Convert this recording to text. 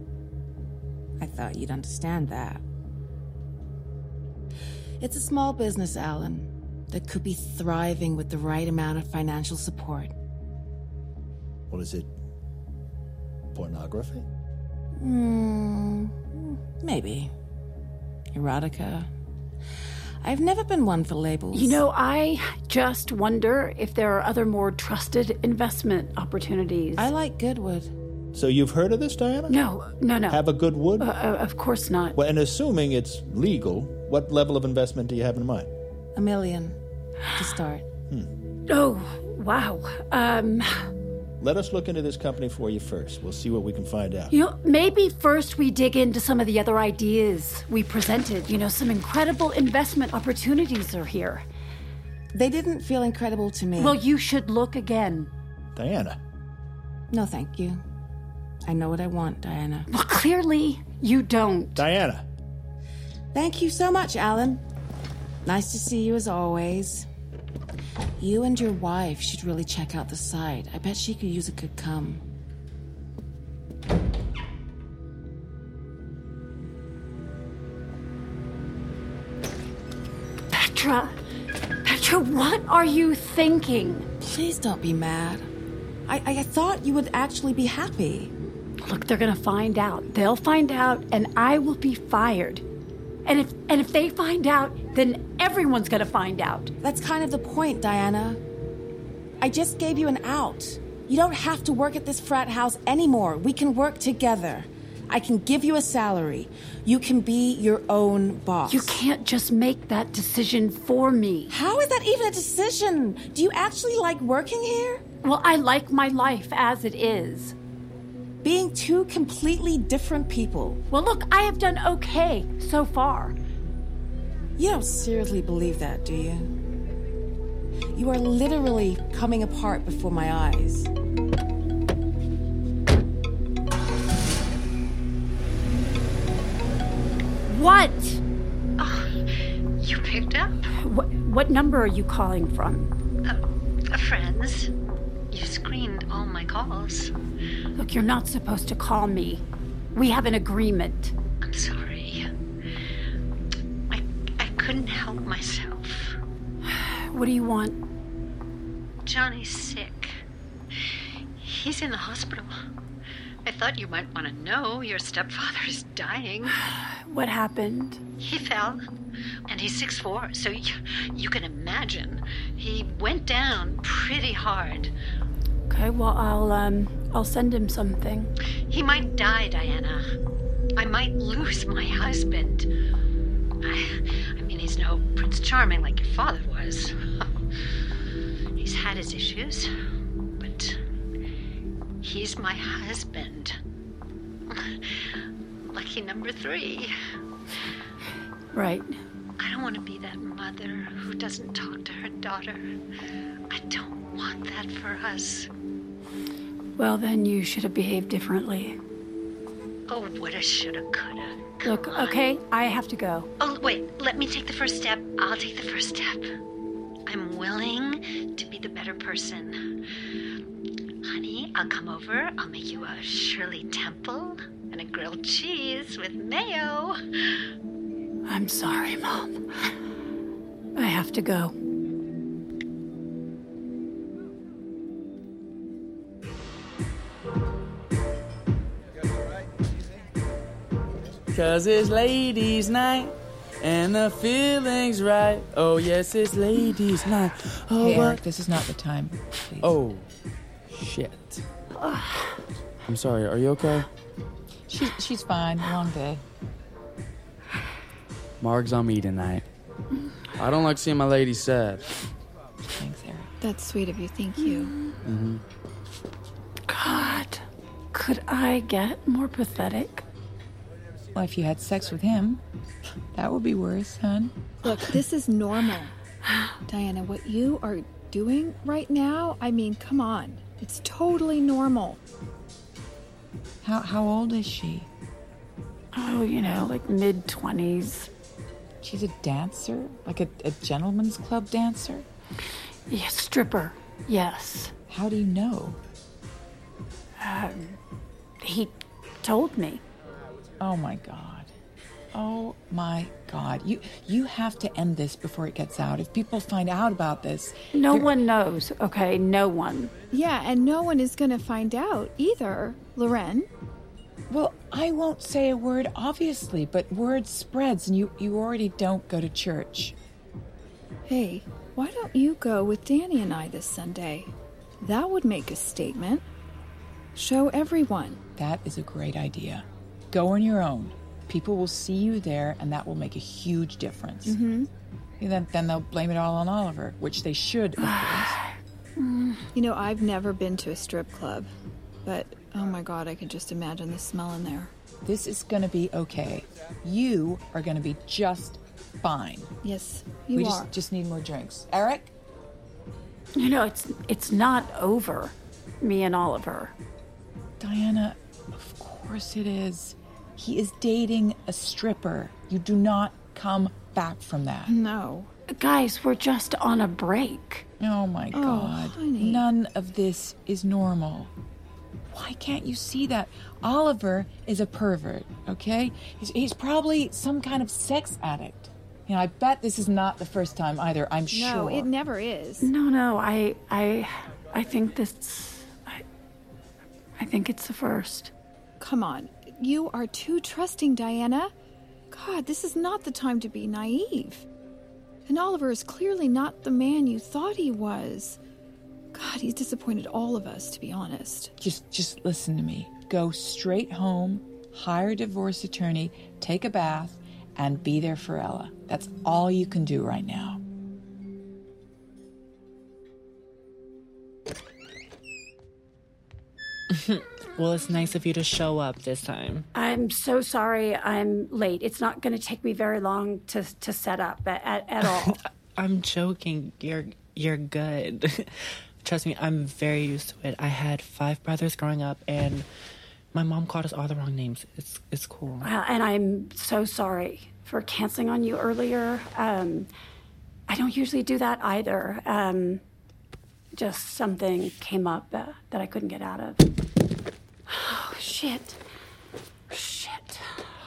I thought you'd understand that. It's a small business, Alan, that could be thriving with the right amount of financial support. What is it? Pornography? Hmm, maybe. Erotica. I've never been one for labels. You know, I just wonder if there are other more trusted investment opportunities. I like Goodwood. So you've heard of this, Diana? No, no, no. Have a good wood? Uh, uh, of course not. Well, and assuming it's legal, what level of investment do you have in mind? A million to start. Oh, wow. Um, Let us look into this company for you first. We'll see what we can find out. you know, maybe first we dig into some of the other ideas we presented. You know, some incredible investment opportunities are here. They didn't feel incredible to me. Well, you should look again. Diana. no, thank you. I know what I want, Diana. Well, clearly you don't. Diana. Thank you so much, Alan. Nice to see you as always. You and your wife should really check out the site. I bet she could use a good come. Petra, Petra, what are you thinking? Please don't be mad. I, I thought you would actually be happy. Look, they're gonna find out. They'll find out, and I will be fired. And if and if they find out, then everyone's gonna find out. That's kind of the point, Diana. I just gave you an out. You don't have to work at this frat house anymore. We can work together. I can give you a salary. You can be your own boss. You can't just make that decision for me. How is that even a decision? Do you actually like working here? Well, I like my life as it is. Being two completely different people. Well, look, I have done okay so far. You don't seriously believe that, do you? You are literally coming apart before my eyes. What? You picked up? What, what number are you calling from? Uh, friends. You screened all my calls. Look, you're not supposed to call me. We have an agreement. I'm sorry. I, I couldn't help myself. What do you want? Johnny's sick. He's in the hospital. I thought you might want to know your stepfather is dying. What happened? He fell, and he's 6'4, so you, you can imagine. He went down pretty hard. Okay, well, I'll um I'll send him something. He might die, Diana. I might lose my husband. I, I mean, he's no Prince Charming like your father was. he's had his issues, but he's my husband. Lucky number three. Right. I don't want to be that mother who doesn't talk to her daughter. I don't want that for us. Well, then you should have behaved differently. Oh, woulda, shoulda, coulda. Look, okay, I have to go. Oh, wait, let me take the first step. I'll take the first step. I'm willing to be the better person. Honey, I'll come over. I'll make you a Shirley Temple and a grilled cheese with mayo. I'm sorry, Mom. I have to go. Cause it's ladies' night and the feeling's right. Oh, yes, it's ladies' night. Oh, Hey. Eric, this is not the time. Please. Oh, shit. I'm sorry, are you okay? She's, she's fine. Long day. Marg's on me tonight. I don't like seeing my lady sad. Thanks, Eric. That's sweet of you. Thank you. Mm-hmm. God, could I get more pathetic? Well, if you had sex with him, that would be worse, hun. Look, this is normal. Diana, what you are doing right now, I mean, come on. It's totally normal. How how old is she? Oh, you know, like mid 20s. She's a dancer? Like a, a gentleman's club dancer? Yeah, stripper. Yes. How do you know? Um, he told me. Oh my god. Oh my god. You you have to end this before it gets out. If people find out about this, No you're- one knows, okay? No one. Yeah, and no one is going to find out either, Loren. Well, I won't say a word obviously, but word spreads and you you already don't go to church. Hey, why don't you go with Danny and I this Sunday? That would make a statement. Show everyone. That is a great idea. Go on your own. People will see you there, and that will make a huge difference. Mm-hmm. And then, then they'll blame it all on Oliver, which they should, of course. You know, I've never been to a strip club, but oh my god, I can just imagine the smell in there. This is going to be okay. You are going to be just fine. Yes, you we are. just just need more drinks. Eric, You know, it's it's not over. Me and Oliver. Diana, of course it is. He is dating a stripper. You do not come back from that. No. Guys, we're just on a break. Oh my Oh, god. honey. None of this is normal. Why can't you see that? Oliver is a pervert, okay? He's, he's probably some kind of sex addict. You know, I bet this is not the first time either, I'm sure. No, it never is. No, no, I I I think this I I think it's the first. Come on. You are too trusting, Diana. God, this is not the time to be naive. And Oliver is clearly not the man you thought he was. God, he's disappointed all of us, to be honest. Just just listen to me. Go straight home, hire a divorce attorney, take a bath, and be there for Ella. That's all you can do right now. Well, it's nice of you to show up this time. I'm so sorry I'm late. It's not going to take me very long to to set up at, at, at all. I'm joking. You're you're good. Trust me, I'm very used to it. I had five brothers growing up, and my mom called us all the wrong names. It's it's cool. Uh, and I'm so sorry for canceling on you earlier. Um, I don't usually do that either. Um, just something came up uh, that I couldn't get out of. Oh, shit. Shit.